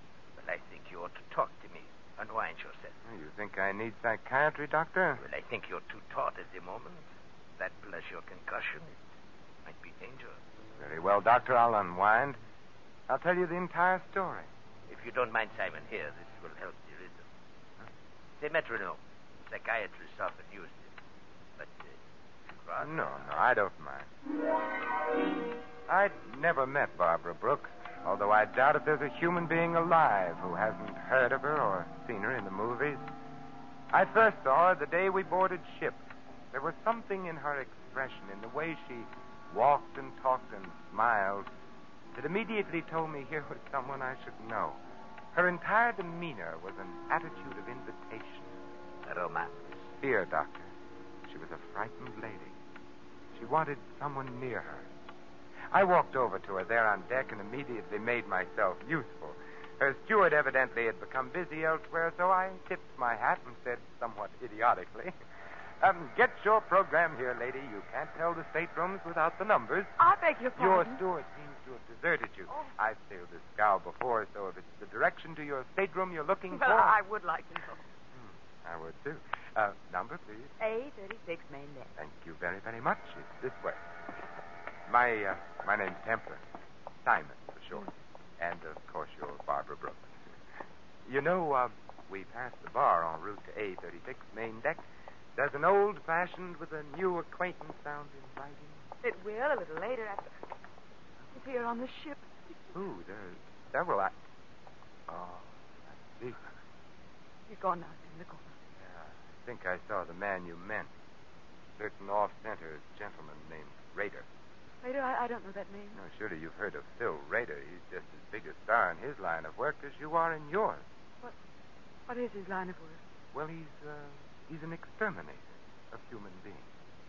Well, I think you ought to talk to me. Unwind yourself. You think I need psychiatry, Doctor? Well, I think you're too taut at the moment. That plus your concussion, it might be dangerous. Very well, Doctor. I'll unwind. I'll tell you the entire story. If you don't mind, Simon, here, this will help the rhythm. The metronome. The psychiatrists often use it. But, uh, rather- No, no, I don't mind. I'd never met Barbara Brooks, although I doubt if there's a human being alive who hasn't heard of her or seen her in the movies. I first saw her the day we boarded ship. There was something in her expression, in the way she walked and talked and smiled, that immediately told me here was someone I should know. Her entire demeanor was an attitude of invitation. A romance. Fear, Doctor. She was a frightened lady. She wanted someone near her. I walked over to her there on deck and immediately made myself useful. Her steward evidently had become busy elsewhere, so I tipped my hat and said somewhat idiotically, um, Get your program here, lady. You can't tell the staterooms without the numbers. I beg your Your pardon. steward seems to have deserted you. Oh. I've sailed this scow before, so if it's the direction to your stateroom you're looking Well, for. hmm, I would like to know. I would too. Uh, number, please. A36 main deck. Thank you very, very much. It's this way. My uh, my name's Templar. Simon, for short. And, of course, you're Barbara Brooks. You know, uh, we passed the bar en route to A36 main deck. Does an old fashioned with a new acquaintance sound inviting? It will a little later after. It's here on the ship. Ooh, there's several. I... Oh, I see. You're gone now, Tim. You're gone. Yeah, I think I saw the man you meant. Certain off center gentleman named Raider. Later, I, I don't know that name. No, surely you've heard of Phil Rader. He's just as big a star in his line of work as you are in yours. What is his line of work? Well, he's uh, he's an exterminator of human beings.